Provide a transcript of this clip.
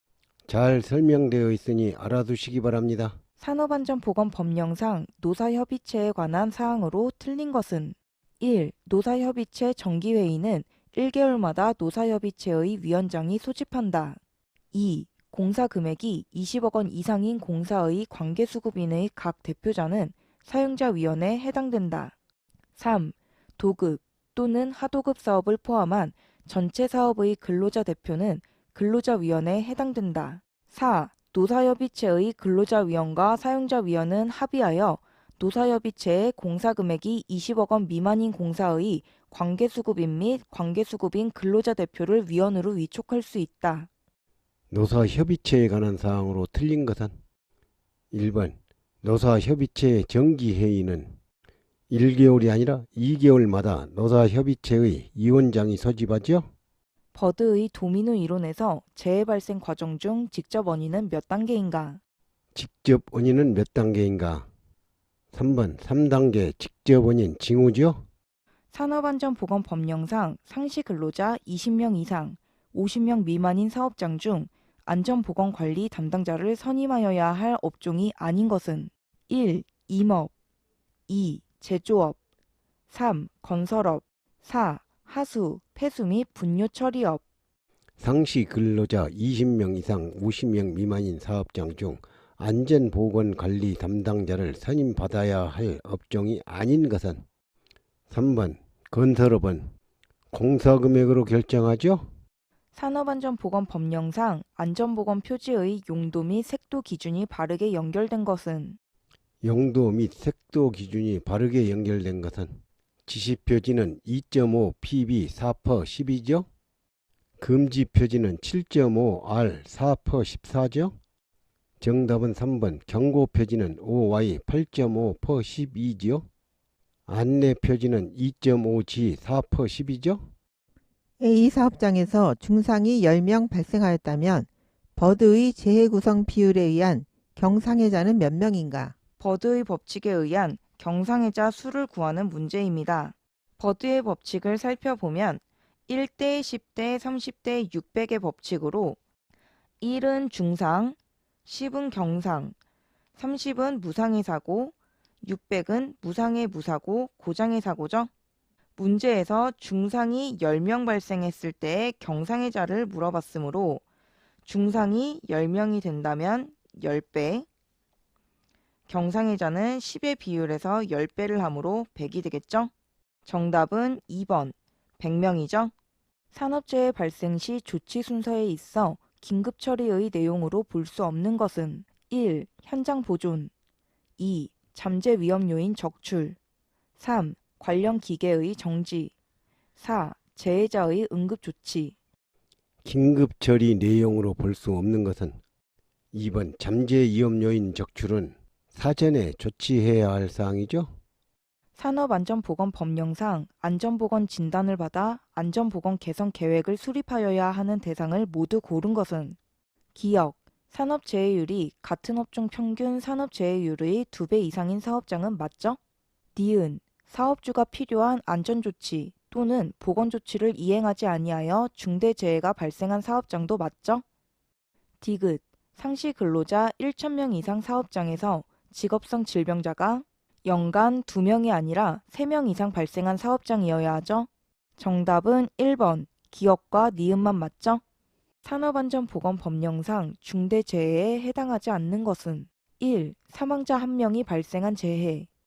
잘 설명되어 있으니 알아두시기 바랍니다. 산업안전보건 법령상 노사협의체에 관한 사항으로 틀린 것은 1. 노사협의체 정기회의는 1개월마다 노사협의체의 위원장이 소집한다. 2. 공사 금액이 20억 원 이상인 공사의 관계수급인의 각 대표자는 사용자위원회에 해당된다. 3. 도급 또는 하도급 사업을 포함한 전체 사업의 근로자 대표는 근로자위원회에 해당된다. 4. 노사협의체의 근로자위원과 사용자위원은 합의하여 노사협의체의 공사금액이 20억 원 미만인 공사의 관계수급인 및 관계수급인 근로자 대표를 위원으로 위촉할 수 있다. 노사협의체에 관한 사항으로 틀린 것은 1번 노사협의체 정기회의는 1개월이 아니라 2개월마다 노사협의체의 위원장이 소집하죠. 버드의 도미노 이론에서 재해 발생 과정 중 직접 원인은 몇 단계인가? 직접 원인은 몇 단계인가? 3번 3단계 직접 원인 징후죠. 산업안전보건 법령상 상시 근로자 20명 이상, 50명 미만인 사업장 중 안전보건 관리 담당자를 선임하여야 할 업종이 아닌 것은 1. 임업 2. 제조업 3. 건설업 4. 하수, 폐수 및 분뇨 처리업. 상시 근로자 20명 이상 50명 미만인 사업장 중 안전보건관리 담당자를 선임받아야 할 업종이 아닌 것은 3번 건설업은 공사금액으로 결정하죠. 산업안전보건법령상 안전보건 표지의 용도 및 색도 기준이 바르게 연결된 것은? 용도 및 색도 기준이 바르게 연결된 것은 지시표지는 2.5 PB 4퍼 12죠. 금지 표지는 7.5 R 4퍼 14죠. 정답은 3번 경고 표지는 OY 8.5 퍼 12지요. 안내 표지는 2.5G 4퍼 12죠. A 사업장에서 중상이 10명 발생하였다면 버드의 재해 구성 비율에 의한 경상해자는 몇 명인가? 버드의 법칙에 의한 경상해자 수를 구하는 문제입니다. 버드의 법칙을 살펴보면 1대 10대 30대 600의 법칙으로 1은 중상, 10은 경상, 30은 무상의 사고, 600은 무상의 무사고, 고장의 사고죠. 문제에서 중상이 10명 발생했을 때의 경상해자를 물어봤으므로 중상이 10명이 된다면 10배, 경상회자는 10의 비율에서 10배를 함으로 100이 되겠죠? 정답은 2번, 100명이죠? 산업재해 발생 시 조치 순서에 있어 긴급 처리의 내용으로 볼 수 없는 것은 1. 현장 보존 2. 잠재 위험 요인 적출 3. 관련 기계의 정지 4. 재해자의 응급 조치 긴급 처리 내용으로 볼 수 없는 것은 2번 잠재 위험 요인 적출은 사전에 조치해야 할 사항이죠. 산업안전보건 법령상 안전보건 진단을 받아 안전보건 개선 계획을 수립하여야 하는 대상을 모두 고른 것은 기역, 산업재해율이 같은 업종 평균 산업재해율의 2배 이상인 사업장은 맞죠? 니은, 사업주가 필요한 안전조치 또는 보건조치를 이행하지 아니하여 중대재해가 발생한 사업장도 맞죠? 디귿, 상시 근로자 1,000명 이상 사업장에서 직업성 질병자가 연간 2명이 아니라 3명 이상 발생한 사업장이어야 하죠. 정답은 1번 기업과 니은만 맞죠? 산업안전보건법령상 중대재해에 해당하지 않는 것은 1. 사망자 1명이 발생한 재해